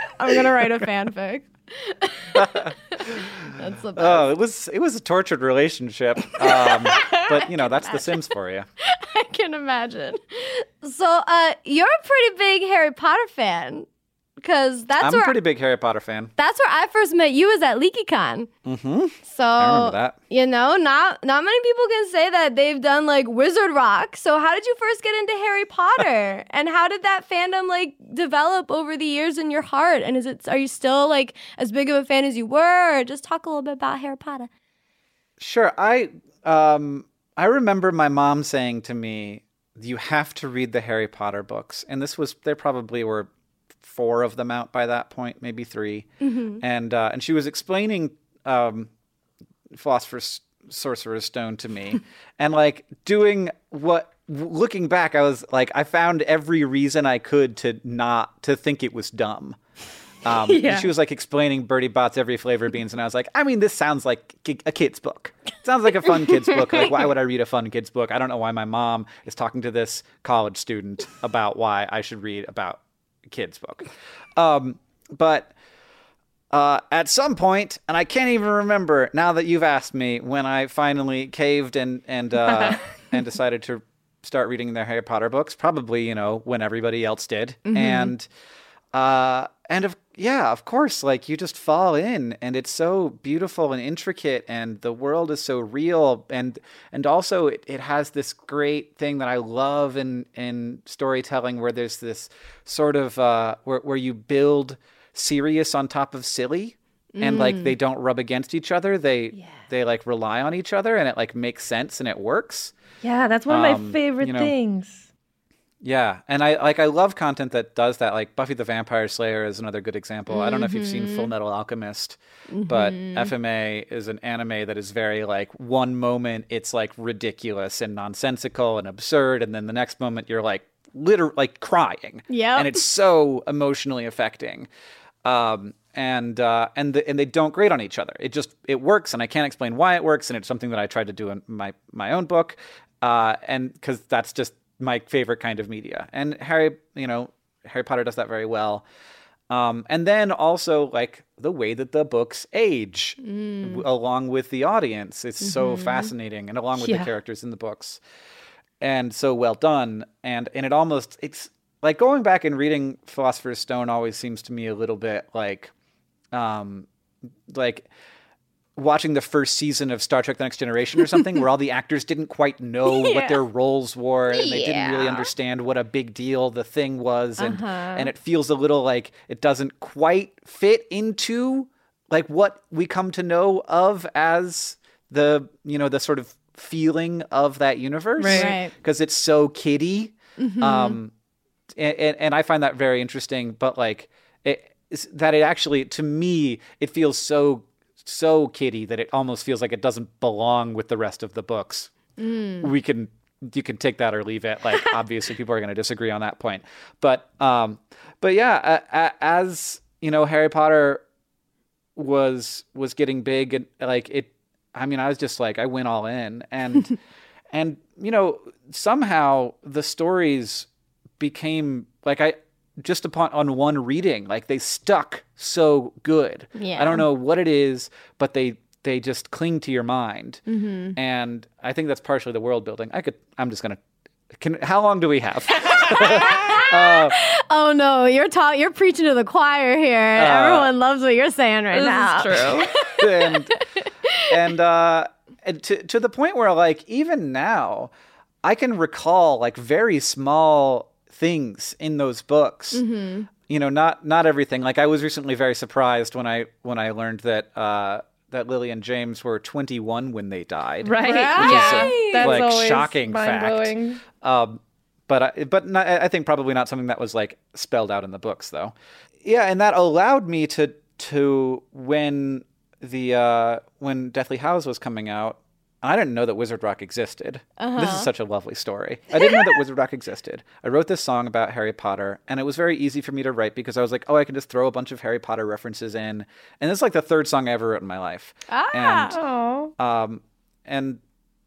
I'm gonna write a fanfic. That's the best. Oh, it was it was a tortured relationship. Um, but you know, that's the Sims for you. I can imagine. So, uh, you're a pretty big Harry Potter fan, because that's I'm where a pretty big Harry Potter fan. that's where I first met you. Was at LeakyCon. Mm-hmm. So I remember that. You know, not not many people can say that they've done like Wizard Rock. So, how did you first get into Harry Potter, and how did that fandom like develop over the years in your heart? And is it are you still like as big of a fan as you were, or just talk a little bit about Harry Potter? Sure. I um I remember my mom saying to me, "You have to read the Harry Potter books." And this was there probably were four of them out by that point, maybe 3 And uh, and she was explaining um, Philosopher's Sorcerer's Stone to me, and like doing what. Looking back, I was like, I found every reason I could to not to think it was dumb. Um, Yeah. She was like explaining Bertie Bott's every flavor beans, and I was like, I mean, this sounds like a kid's book. sounds like a fun kid's book. Like, why would I read a fun kid's book? I don't know why my mom is talking to this college student about why I should read about kid's book. Um, but uh, at some point, and I can't even remember now that you've asked me, when I finally caved and and uh, and decided to start reading their Harry Potter books. Probably, you know, when everybody else did, and uh, and of yeah, of course, like you just fall in, and it's so beautiful and intricate, and the world is so real, and and also it, it has this great thing that I love in in storytelling, where there's this sort of uh, where where you build serious on top of silly and like they don't rub against each other they they like rely on each other and it like makes sense and it works. Yeah, that's one of Um, my favorite you know, things. Yeah and i like i love content that does that like buffy the vampire slayer is another good example i don't know if you've seen full metal alchemist but fma is an anime that is very like one moment it's like ridiculous and nonsensical and absurd and then the next moment you're like literally like crying Yep. and it's so emotionally affecting um, and uh, and the, and they don't grade on each other. It just it works, and I can't explain why it works. And it's something that I tried to do in my my own book, uh, and because that's just my favorite kind of media. And Harry, you know, Harry Potter does that very well. Um, and then also like the way that the books age w- along with the audience is so fascinating, and along with the characters in the books. And so well done. And and it almost it's like going back and reading philosopher's stone always seems to me a little bit like um like watching the first season of Star Trek The Next Generation or something where all the actors didn't quite know what their roles were and they didn't really understand what a big deal the thing was and and it feels a little like it doesn't quite fit into like what we come to know of as the you know the sort of feeling of that universe. Right. Right. because it's so kiddie. Um and, and, and i find that very interesting but like it is that it actually to me it feels so so kiddie that it almost feels like it doesn't belong with the rest of the books. We can you can take that or leave it. Like obviously people are going to disagree on that point. But um but yeah a, a, as you know harry potter was was getting big and like it i mean i was just like i went all in. And and you know somehow the stories became like i just upon on one reading. Like they stuck so good. Yeah. I don't know what it is, but they they just cling to your mind. Mm-hmm. And I think that's partially the world building. I could. I'm just gonna. Can how long do we have? Oh no, you're ta- you're preaching to the choir here. Everyone loves what you're saying right This now. is true. and and uh and to to the point where like even now I can recall like very small things in those books. You know, not not everything. Like I was recently very surprised when I when I learned that uh that Lily and James were 21 when they died. Right. Right. Yeah. That's like, always shocking fact. mind-blowing. Um, but I, but not, I think probably not something that was like spelled out in the books though. Yeah, and that allowed me to to when the uh, when Deathly Hallows was coming out. I didn't know that Wizard Rock existed. This is such a lovely story. I didn't know that Wizard Rock existed. I wrote this song about Harry Potter, and it was very easy for me to write because I was like, oh, I can just throw a bunch of Harry Potter references in. And this is like the third song I ever wrote in my life. Ah. And Oh. um, and